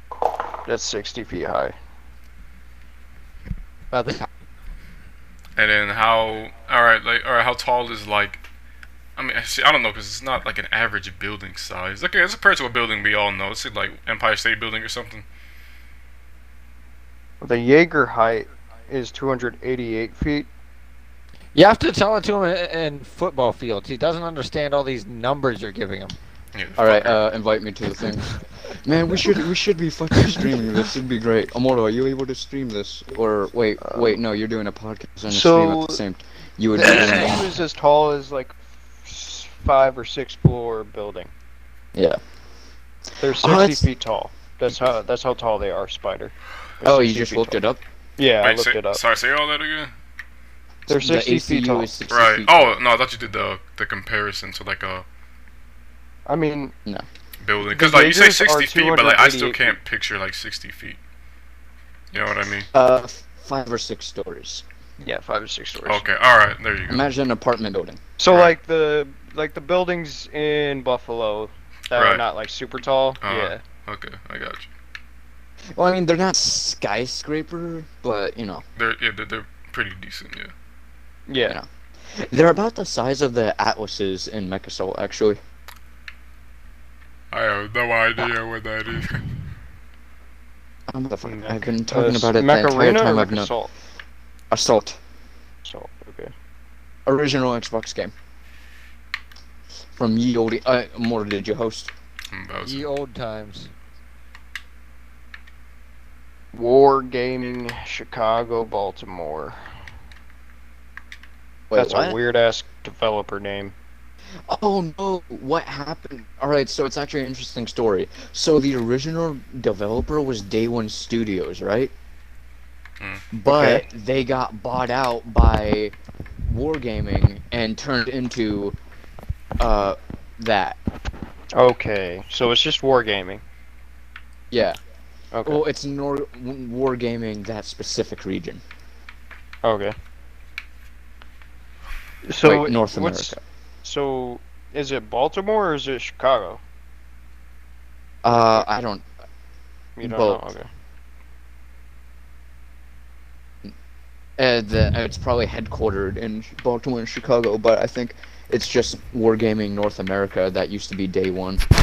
That's 60 feet high. And then how? All right, like, all right, how tall is like? I mean, see, I don't know because it's not like an average building size. Okay, it's compared to a building we all know. It's like Empire State Building or something. The Jaeger height is 288 feet. you have to tell it to him in, in football fields. He doesn't understand all these numbers you're giving him. Yeah. All right, uh, invite me to the thing. Man, we should we should be fucking streaming this. It'd be great. Amoro, are you able to stream this? Or wait, wait, no, you're doing a podcast and a stream at So- the same. you would. he was as tall as like s- five or six floor building. Yeah. They're Oh, sixty that's- feet tall. That's how that's how tall they are, spider. They're oh, you 60 just feet looked tall. it up. Yeah, I Wait, looked say- it up. Sorry, say all that again. They're The 60 feet ACU tall. is 60 Right. feet Oh no, I thought you did the the comparison to like a I mean, building The because like you say Lakers are 60 feet, but like I still 288 can't picture like 60 feet. You know what I mean? Uh, five or six stories. yeah, five or six stories. Okay. All right. There you go. Imagine an apartment building. So Right. like the like the buildings in Buffalo that Right. are not like super tall. Uh-huh. Yeah. Okay, I got you. Well, I mean, they're not skyscraper, but you know, They're yeah, they're, they're pretty decent. Yeah. Yeah. they're about the size of the atlases in Mechasol, actually. I have no idea what that is. I don't know the fuck- Mech- I've been talking Uh, about it the entire Macarena time. or I've known salt? Assault, Salt. Okay. original Xbox game from ye olde. Uh, more did you host? Hmm, that was- Ye old times. War Gaming Chicago Baltimore. Wait, That's what? a weird ass developer name. Oh no, what happened? Alright, so it's actually an interesting story. So the original developer was Day One Studios, right? Mm, But they got bought out by Wargaming and turned into uh that. Okay, so it's just War Gaming. Yeah. Okay. Well, it's nor- Wargaming that specific region. okay. So like North what's- America. So is it Baltimore or is it Chicago? Uh I don't You don't know. Both. Okay. uh, the, it's probably headquartered in Baltimore and Chicago, but I think it's just Wargaming North America that used to be Day One.